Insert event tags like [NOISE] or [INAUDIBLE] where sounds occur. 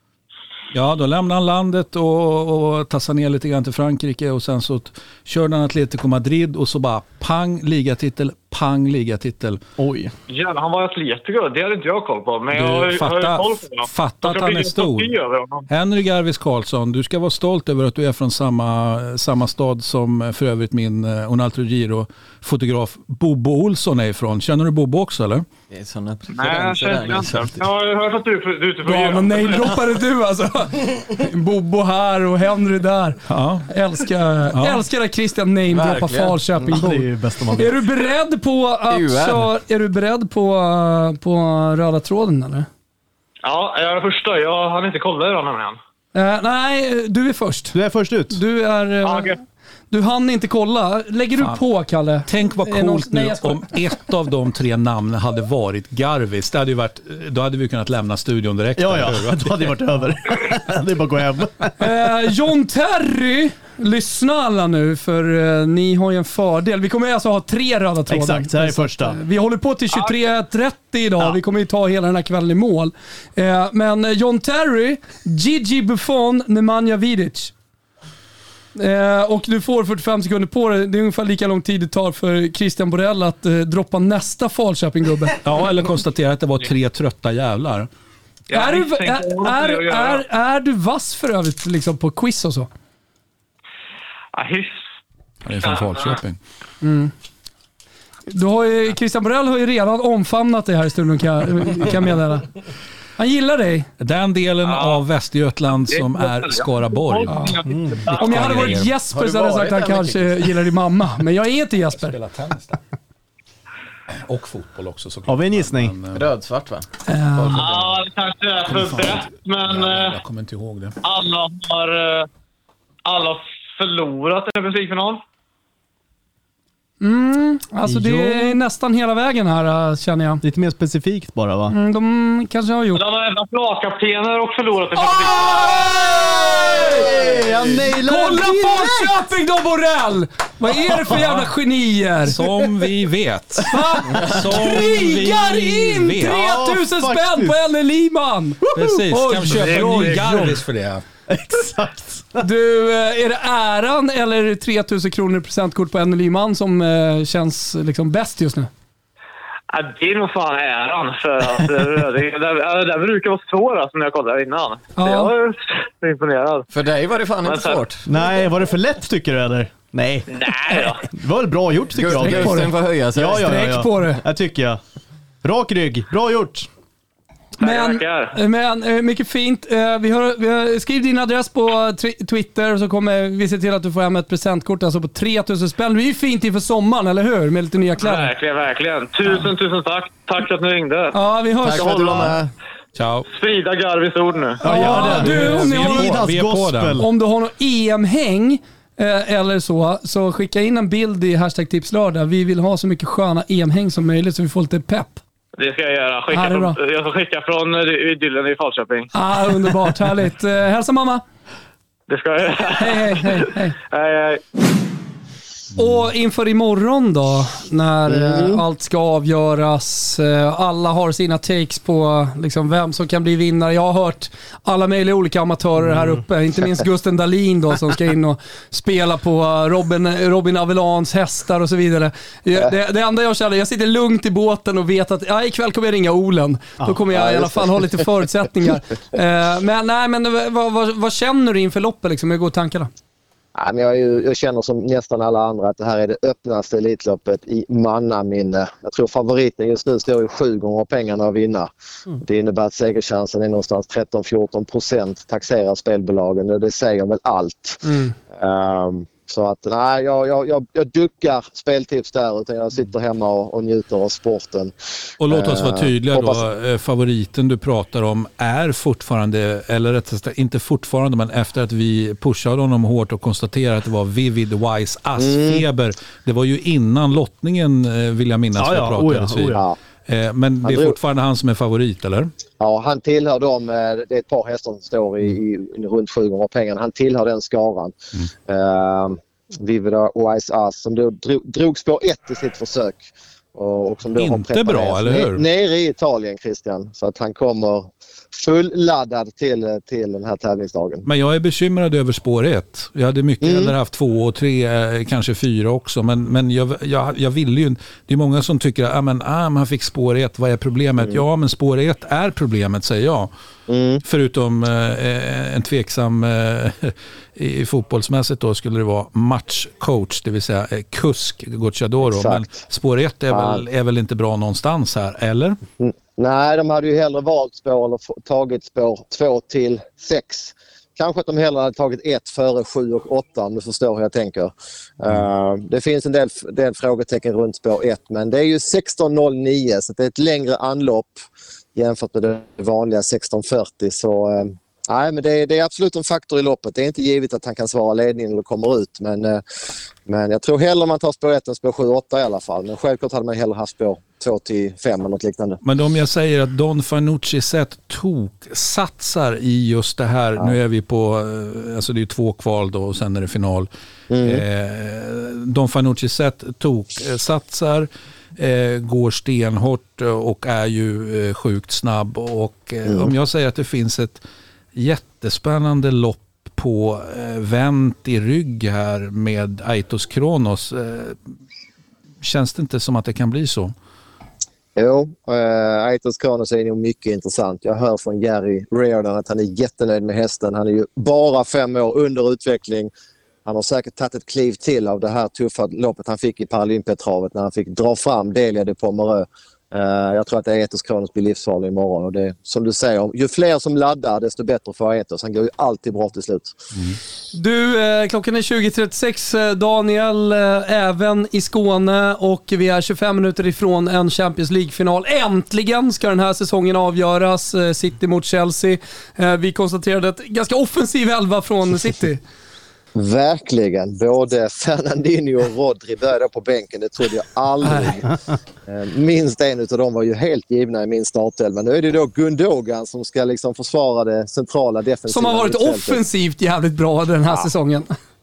Ja, då lämnade han landet och, och tassade ner lite grann till Frankrike och sen så t- körde han Atletico Madrid och så bara pang ligatitel, pang ligatitel. Oj. Jävlar, han var atletiker. Det hade inte jag koll på. Men Du, jag har ju- har ju fatta- koll på honom. fatta Jag att han blir är stor. stolt över honom. Henry Garvis Karlsson, du ska vara stolt över att du är från samma, samma stad som eh, för övrigt min eh, Onalto Giro-fotograf Bobo Olsson är ifrån. Känner du Bobo också eller? Det är sådana Nej, jag preferenser känner där. inte. liksom. Jag har hört att du, du är ute på Bra, men nej droppade du alltså. Bobo här och Henry där. Ja. Älskar, älskar att Christian namedroppar Verkligen. Det är Falköpingbor. ju bäst om man Är du beredd på att UR. köra, är du beredd på, eh, på röda tråden eller? Ja, jag är den första. Jag hann inte kolla idag nämligen. Eh, nej, du är först. Du är först ut. Du är... eh, Ja, Ah, okej. Du hann inte kolla. Lägger du på, Kalle? Tänk vad Är det någon- coolt Nej, nu jag skojar. om ett av de tre namnen hade varit Garvis. Det hade ju varit, då hade vi kunnat lämna studion direkt. Ja, ja. Då hade [LAUGHS] det varit över. det är bara att gå hem. Eh, John Terry, lyssna alla nu för eh, ni har ju en fördel. Vi kommer alltså ha tre röda trådar. Exakt, det här är första. Vi håller på till 23.30 idag. Vi kommer ju ta hela den här kvällen i mål. Eh, men eh, John Terry, Gigi Buffon, Nemanja Vidic. Eh, och du får 45 sekunder på dig. Det är ungefär lika lång tid det tar för Christian Borell att eh, droppa nästa Falköping-gubbe. [LAUGHS] Ja, eller konstatera att det var tre trötta jävlar. Jag är, du, misstänker är, vad det är, att göra. är, är du vass för övrigt liksom, på quiz och så? Ja, hyfs. Det är från Falköping. Du har ju, Christian Borell har ju redan omfamnat dig här i studion kan jag, kan jag meddela. Han gillar dig. Den delen av Västergötland som är Skaraborg. Ja. Mm. Om jag hade varit Grejer. Jesper Har du så hade jag sagt varit att där han med kanske gillar din mamma. Men jag är inte Jesper. tennis där. Och fotboll också såklart. Har vi en gissning? Men, eh, Rödsvart va? Ja, det kanske är för brett, men eh, Jag kommer inte ihåg det. alla har eh, alla har förlorat en Champions League-final. Alltså det är nästan hela vägen här äh, känner jag. Lite mer specifikt bara va? Mm, De kanske har gjort... De har även lagkaptener och förlorat en Champions League. Hey, jag nailade Kolla den direkt! Falköping då Borell! Vad är det för jävla genier? Som vi vet. Som Krigar vi in vet. 3000 Ja, spänn på faktiskt. Elle Liman! Precis, kan vi köpa en ny Garvis för det? Exakt. Du, eh, är det äran eller är det 3000 kronor i presentkort på en Lyman som eh, känns liksom bäst just nu? Ja, det är nog fan äran för att eh, det, det, det, det brukar vara svårast när jag kollade innan. Ja. Jag är imponerad. För dig var det fan inte Vänta. svårt. Nej, var det för lätt tycker du eller? Nej. Nej då. Det var väl bra gjort tycker jag. Gustaf- Gusten får höja sig. Ja, ja, ja, ja. Sträck på det. Det tycker jag. Rak rygg, bra gjort. Men, tackar. men eh, mycket fint. Eh, Vi har, vi har, skriv din adress på tri- Twitter och så kommer vi se till att du får hem ett presentkort alltså på 3000 spänn. Det är ju fint inför sommaren, eller hur? Med lite nya kläder. Verkligen, verkligen. Tusen, tusen tack. Tack att ni ringde. Ja, vi hörs. Tack för att du var med. Ciao. Sprida Garvis ord nu. Ja, Ja, du, om, ni har, Fridas Vi är på gospel. den. om du har något EM-häng eh, eller så, så skicka in en bild i hashtag tipslördag. Vi vill ha så mycket sköna EM-häng som möjligt så vi får lite pepp. Det ska jag göra. Skicka Ja, det är bra. från, jag ska skicka från eh, idyllen i Falköping. Ah, underbart, härligt. Eh, Hälsa mamma. Det ska jag Eh, göra. Hej, hej, hej, hej. Hej, hej. Och inför imorgon då, när eh, allt ska avgöras. eh, alla har sina takes på eh, liksom, vem som kan bli vinnare. Jag har hört alla möjliga olika amatörer här uppe, inte minst Gusten Dahlin då, som ska in och spela på eh, Robin, Robin Avelans hästar och så vidare. Eh, Det, det enda jag känner, jag sitter lugnt i båten och vet att ja, ikväll kommer jag ringa Olen. Då kommer jag i alla fall ha lite förutsättningar. Eh, men nej, men eh, vad, vad, vad känner du inför loppet? Liksom? Hur går tankarna? Ja, men jag, är ju, jag känner som nästan alla andra att det här är det öppnaste Elitloppet i mannaminne. Jag tror favoriten just nu står i sju gånger pengarna att vinna. Det innebär att segerchansen är någonstans 13-14 procent taxerar spelbolagen och det säger väl allt. Ehm, Så att nej, jag, jag, jag, jag duckar speltips där utan jag sitter hemma och, och njuter av sporten. Och låt oss vara Eh, tydliga hoppas- då. eh, Favoriten du pratar om är fortfarande, eller rättare sagt inte fortfarande, men efter att vi pushade honom hårt och konstaterade att det var Vivid Wise Ass-feber. Det var ju innan lottningen eh, vill jag minnas Ja, vi ja, pratades oh ja, oh vid. Ja. Eh, Men det är drog- fortfarande han som är favorit, eller? Ja, han tillhör dem. eh, Det är ett par hästar som står i, i runt sju gånger pengarna. Han tillhör den skaran. Mm. Vivida Wise Ass som då drog, drog spår ett i sitt försök. Och, och som då har Inte preppat bra, ner- eller hur? Nere i Italien, Christian. Så att han kommer fulladdad till, till den här tävlingsdagen. Men jag är bekymrad över spår ett. Jag hade mycket hellre haft två och tre, eh, kanske fyra också. Men, men jag, jag, jag ville ju... Det är många som tycker att ah, men, ah, men han fick spår ett, vad är problemet? Ja, men spår ett är problemet, säger jag. Förutom eh, en tveksam, eh, [LAUGHS] i fotbollsmässigt då skulle det vara matchcoach, det vill säga eh, kusk, Gocciadoro. Exakt. Men spår ett är väl, är väl inte bra någonstans här, eller? Nej, de hade ju hellre valt spår eller f- tagit spår två till sex. Kanske att de hellre hade tagit ett före sju och åtta om du förstår hur jag tänker. Eh, det finns en del, del frågetecken runt spår ett men det är ju 16.09 så det är ett längre anlopp jämfört med det vanliga 16.40. Så, eh, nej, men det, är- det är absolut en faktor i loppet. Det är inte givet att han kan svara ledningen eller kommer ut men, eh, men jag tror hellre man tar spår ett än spår sju åtta i alla fall. Men självklart hade man hellre haft spår två till fem eller något liknande. Men om jag säger att Don Fanucci sett tok satsar i just det här, nu är vi på, eh, alltså det är ju två kval då och sen är det final. Eh, Don Fanucci sett tok satsar eh, går stenhårt eh, och är ju eh, sjukt snabb. Och eh, om jag säger att det finns ett jättespännande lopp på eh, vänt i rygg här med Aitos Kronos, eh, känns det inte som att det kan bli så? Jo, eh, Aitos Kronos är nog mycket intressant. Jag hör från Gary Reardon att han är jättenöjd med hästen. Han är ju bara fem år under utveckling. Han har säkert tagit ett kliv till av det här tuffa loppet han fick i Paralympiatravet när han fick dra fram Delia de Pomereux. Eh, jag tror att Aetos Kronos blir livsfarlig imorgon. Och det, som du säger, ju fler som laddar desto bättre för Aetos. Han går ju alltid bra till slut. Du, eh, klockan är 20.36 eh, Daniel, eh, även i Skåne och vi är 25 minuter ifrån en Champions League-final. Äntligen ska den här säsongen avgöras. eh, City mot Chelsea. Eh, Vi konstaterade ett ganska offensiv [LAUGHS] elva från City. Verkligen. Både Fernandinho och Rodri började på bänken. Det trodde jag [LAUGHS] aldrig. Eh, Minst en av dem var ju helt givna i min startelva. Nu är det då Gundogan som ska liksom försvara det centrala defensiva. Som har varit mittfältet. offensivt jävligt bra den här säsongen.